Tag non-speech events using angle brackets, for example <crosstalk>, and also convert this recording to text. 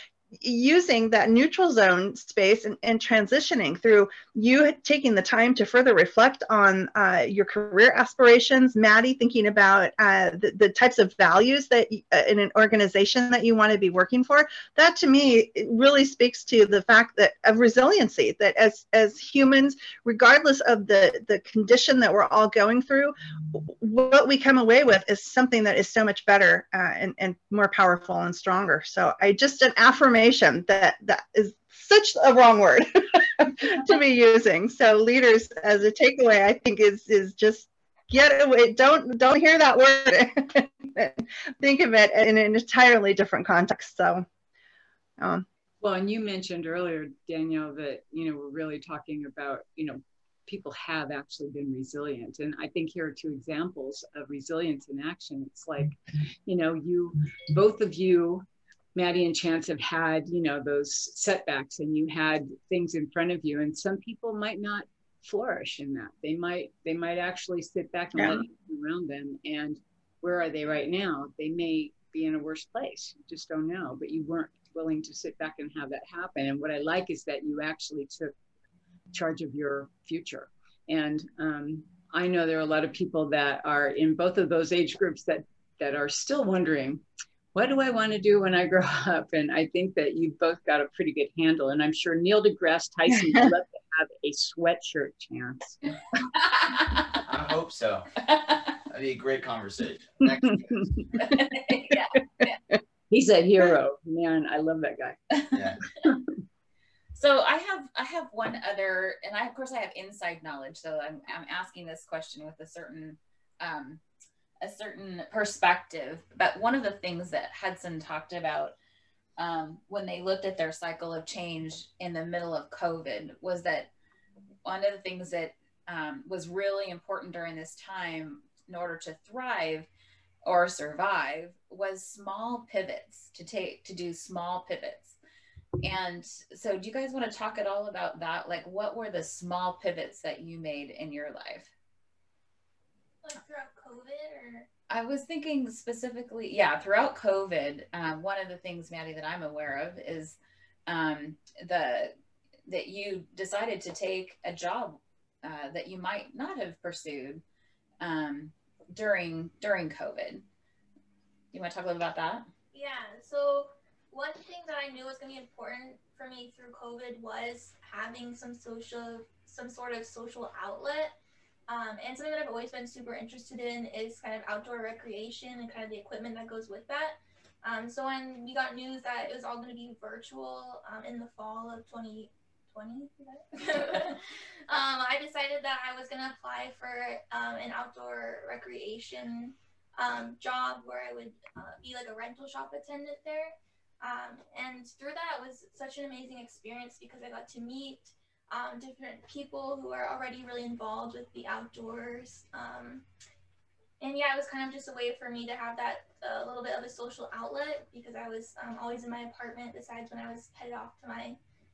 using that neutral zone space and, and, transitioning through you taking the time to further reflect on uh, your career aspirations maddie thinking about uh, the, the, types of values that uh, in an organization that you want to be working for that to me really speaks to the fact that of resiliency that as as humans regardless of the the condition that we're all going through what we come away with is something that is so much better uh, and, and more powerful and stronger. So i just an affirmation that that is such a wrong word <laughs> to be using. So leaders as a takeaway, I think is is just get away. Don't don't hear that word. <laughs> think of it in an entirely different context. So. Um, well, and you mentioned earlier, Danielle, that you know we're really talking about you know people have actually been resilient, and I think here are two examples of resilience in action. It's like, you know, you both of you Maddie and Chance have had, you know, those setbacks and you had things in front of you and some people might not flourish in that. They might, they might actually sit back and yeah. let you around them. And where are they right now? They may be in a worse place. You just don't know, but you weren't willing to sit back and have that happen. And what I like is that you actually took charge of your future. And um, I know there are a lot of people that are in both of those age groups that that are still wondering, what do I want to do when I grow <laughs> up? And I think that you've both got a pretty good handle. And I'm sure Neil deGrasse Tyson would love to have a sweatshirt chance. <laughs> I hope so. That'd be a great conversation. Next <laughs> yeah, yeah. He's a hero, man. I love that guy. Yeah. So I have I have one other, and I of course I have inside knowledge. So I'm I'm asking this question with a certain um, a certain perspective. But one of the things that Hudson talked about um, when they looked at their cycle of change in the middle of COVID was that one of the things that um, was really important during this time in order to thrive or survive was small pivots to take to do small pivots and so do you guys want to talk at all about that like what were the small pivots that you made in your life like throughout COVID or I was thinking specifically, yeah, throughout COVID, um, one of the things, Maddie, that I'm aware of is um, the that you decided to take a job uh, that you might not have pursued um, during during COVID. You want to talk a little about that? Yeah. So one thing that I knew was going to be important for me through COVID was having some social, some sort of social outlet. Um, and something that I've always been super interested in is kind of outdoor recreation and kind of the equipment that goes with that. Um, so when we got news that it was all going to be virtual um, in the fall of 2020, <laughs> um, I decided that I was going to apply for um, an outdoor recreation um, job where I would uh, be like a rental shop attendant there. And through that was such an amazing experience because I got to meet um, different people who are already really involved with the outdoors. Um, and yeah, it was kind of just a way for me to have that a uh, little bit of a social outlet because I was um, always in my apartment besides when I was headed off to my